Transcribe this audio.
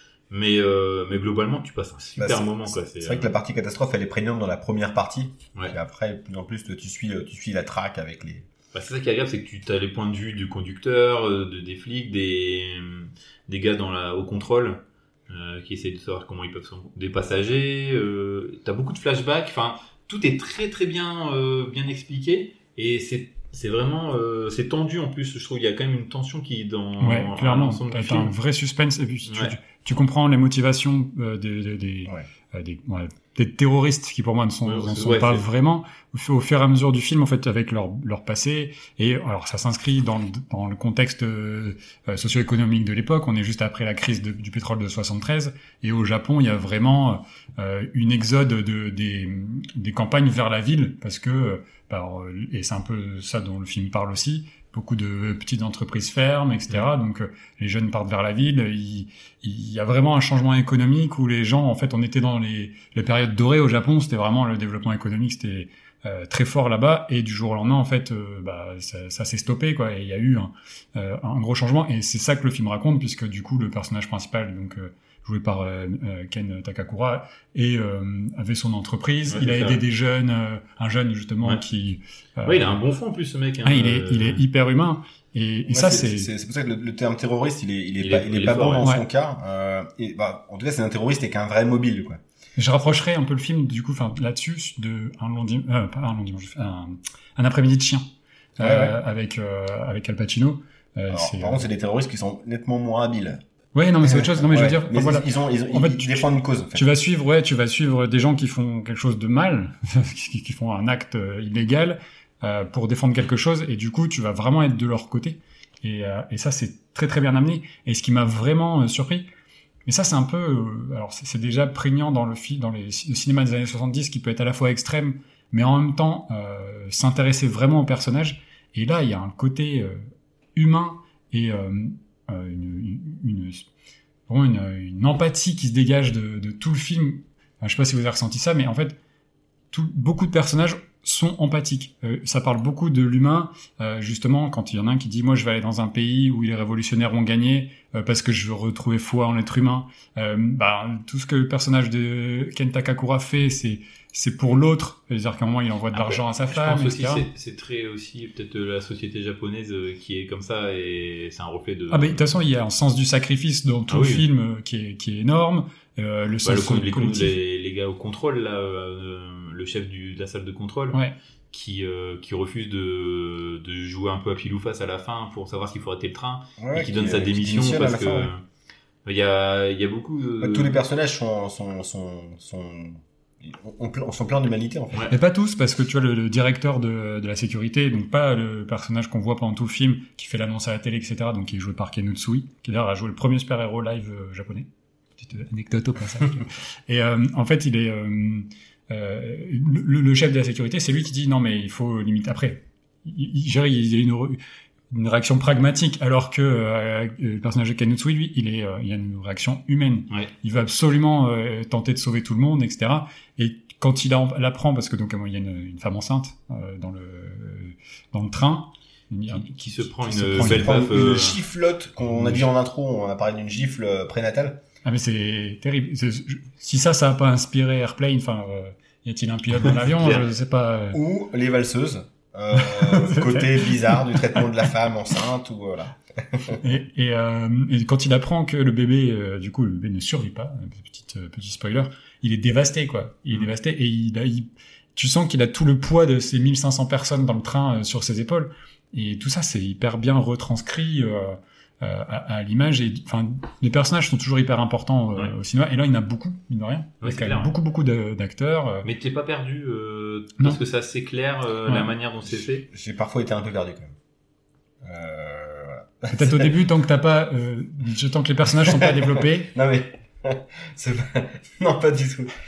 Mais, euh, mais globalement, tu passes un Bah, super c'est- moment. quoi. euh, C'est vrai que la partie catastrophe, elle est prégnante dans la première partie. Ouais. Et après, de plus en plus, tu suis, euh, tu suis la traque avec les. Bah, c'est ça qui est agréable, c'est que tu as les points de vue du conducteur, euh, de, des flics, des, des gars dans la, au contrôle euh, qui essayent de savoir comment ils peuvent s'en- des passagers. Euh, tu as beaucoup de flashbacks. Enfin, tout est très très bien euh, bien expliqué et c'est c'est vraiment euh, c'est tendu en plus. Je trouve qu'il y a quand même une tension qui est dans Ouais, dans clairement, l'ensemble t'as du t'as un film. vrai suspense et puis tu, Ouais. tu, tu comprends les motivations euh, des, des, des, Ouais. euh, des, ouais, des terroristes qui pour moi ne sont, Ouais, n'en c'est- sont ouais, pas c'est- vraiment au, fu- au fur et à mesure du film en fait avec leur, leur passé et alors ça s'inscrit dans le, dans le contexte euh, euh, socio-économique de l'époque on est juste après la crise de- du pétrole de 73 et au Japon il y a vraiment euh, une exode de, des, des campagnes vers la ville parce que euh, par- et c'est un peu ça dont le film parle aussi beaucoup de euh, petites entreprises ferment etc donc euh, les jeunes partent vers la ville ils, il y a vraiment un changement économique où les gens, en fait, on était dans les, les périodes dorées au Japon, c'était vraiment le développement économique, c'était euh, très fort là-bas, et du jour au lendemain, en fait, euh, bah, ça, ça s'est stoppé, quoi, et il y a eu un, euh, un gros changement, et c'est ça que le film raconte, puisque du coup, le personnage principal, donc euh, joué par euh, euh, Ken Takakura, et, euh, avait son entreprise, Ouais, il a c'est aidé ça. des jeunes, euh, un jeune justement Ouais. qui... euh, Ouais, il a un bon fond en plus ce mec. hein. ah, il, est, Euh, il est hyper humain, et, et Ouais, ça, c'est... c'est pour ça que le, le terme terroriste, il est, il est Il pas, est- il est il est pas fort, bon dans ouais. son cas. Euh, et, bah, en tout cas, c'est un terroriste et qu'un vrai mobile, quoi. Je rapprocherai un peu le film, du coup, enfin, là-dessus, de un long dimanche, pas un long dimanche, un, un après-midi de chien, Ouais, euh, avec euh, avec Al Pacino. Euh, Alors, c'est- par contre, c'est des terroristes qui sont nettement moins habiles. ouais, non, mais c'est autre chose. Non, mais je veux Ouais, dire, mais voilà. ils, ils ont, ils, ont- En fait, ils tu- défendent une cause. en fait. Tu vas suivre, ouais, tu vas suivre des gens qui font quelque chose de mal, qui qui font un acte euh, illégal euh, pour défendre quelque chose, et du coup, tu vas vraiment être de leur côté. Et, euh, et ça, c'est très très bien amené. Et ce qui m'a vraiment euh, surpris, mais ça, c'est un peu, euh, alors c'est c'est déjà prégnant dans le film, dans les, ci- le cinéma des années 70, qui peut être à la fois extrême, mais en même temps euh, s'intéresser vraiment au personnage. Et là, il y a un côté euh, humain et euh, euh, une, une, une- vraiment une, une empathie qui se dégage de, de tout le film. Enfin, je sais pas si vous avez ressenti ça, mais en fait, tout, beaucoup de personnages sont empathiques. Euh, ça parle beaucoup de l'humain, euh, justement, quand il y en a un qui dit, moi, je vais aller dans un pays où les révolutionnaires ont gagné euh, parce que je veux retrouver foi en l'être humain. Euh, bah, tout ce que le personnage de Ken Takakura fait, c'est c'est pour l'autre. C'est-à-dire qu'à un moment, il envoie de Après, l'argent à sa Ah, Je femme, pense aussi etc. c'est- c'est très aussi peut-être euh, la société japonaise euh, qui est comme ça et c'est un reflet de. Ah ben de toute façon il y a un sens du sacrifice dans tout Euh, Ah le oui. film euh, qui est, qui est énorme. Euh, le Bah, sens le con- les, con- collectif. les- les gars au contrôle, là, euh, le chef du- de la salle de contrôle, Ouais. qui, euh, qui refuse de, de jouer un peu à pile ou face à la fin pour savoir s'il faut arrêter le train, Ouais, et qui donne sa euh, qui démission démissionne à parce la que fin, ouais. euh, il y, a, il y a beaucoup. euh, Bah, Tous les personnages sont, sont, sont, sont, ont pla- sont pleins d'humanité, en fait. Mais pas tous, parce que tu vois, le, le directeur de, de la sécurité, donc pas le personnage qu'on voit pendant tout le film, qui fait l'annonce à la télé, etc., donc qui est joué par Ken Utsui, qui d'ailleurs a joué le premier super-héros live euh, japonais. Petite euh, anecdote au passage. Et euh, en fait, il est... euh, euh, le, le chef de la sécurité, c'est lui qui dit non, mais il faut limite après. Il, il, je dirais, il y a une, re- une réaction pragmatique, alors que euh, le personnage de Ken Utsui, lui, il, est, euh, il y a une réaction humaine. Ouais. Il veut absolument euh, tenter de sauver tout le monde, etc. Et quand il en- l'apprend, parce que donc il y a une, une femme enceinte euh, dans le dans le train, il y a- Qui- qui se prend une Ils se belle prennent baffe, une euh, giflotte qu'on a dit en intro, on a parlé d'une gifle euh, prénatale. ah mais c'est terrible. C'est- je- Si ça, ça a pas inspiré Airplane, enfin, euh, y a-t-il un pilote dans l'avion Je sais pas. euh. Ou les valseuses. Euh, côté bizarre du traitement de la femme enceinte ou euh, voilà. Et, et, euh, et quand il apprend que le bébé, euh, du coup, le bébé ne survit pas, euh, petite, euh, petit spoiler, il est dévasté, quoi. Il est Mhm. dévasté et il a, il- tu sens qu'il a tout le poids de ces 1500 personnes dans le train euh, sur ses épaules. Et tout ça, c'est hyper bien retranscrit euh, euh, à, à l'image. Et enfin, les personnages sont toujours hyper importants euh, Ouais. au cinéma. Et là, il y en a beaucoup, mine de rien. Ouais, il y a c'est quand clair, même beaucoup, beaucoup de- d'acteurs. euh. Mais t'es pas perdu euh, Non. parce que c'est assez clair euh, Ouais. la manière dont c'est fait. J'ai parfois été un peu perdu quand même. Euh, voilà. Peut-être au début, tant que t'as pas, euh, tant que les personnages sont pas développés, Non mais c'est pas... non pas du tout.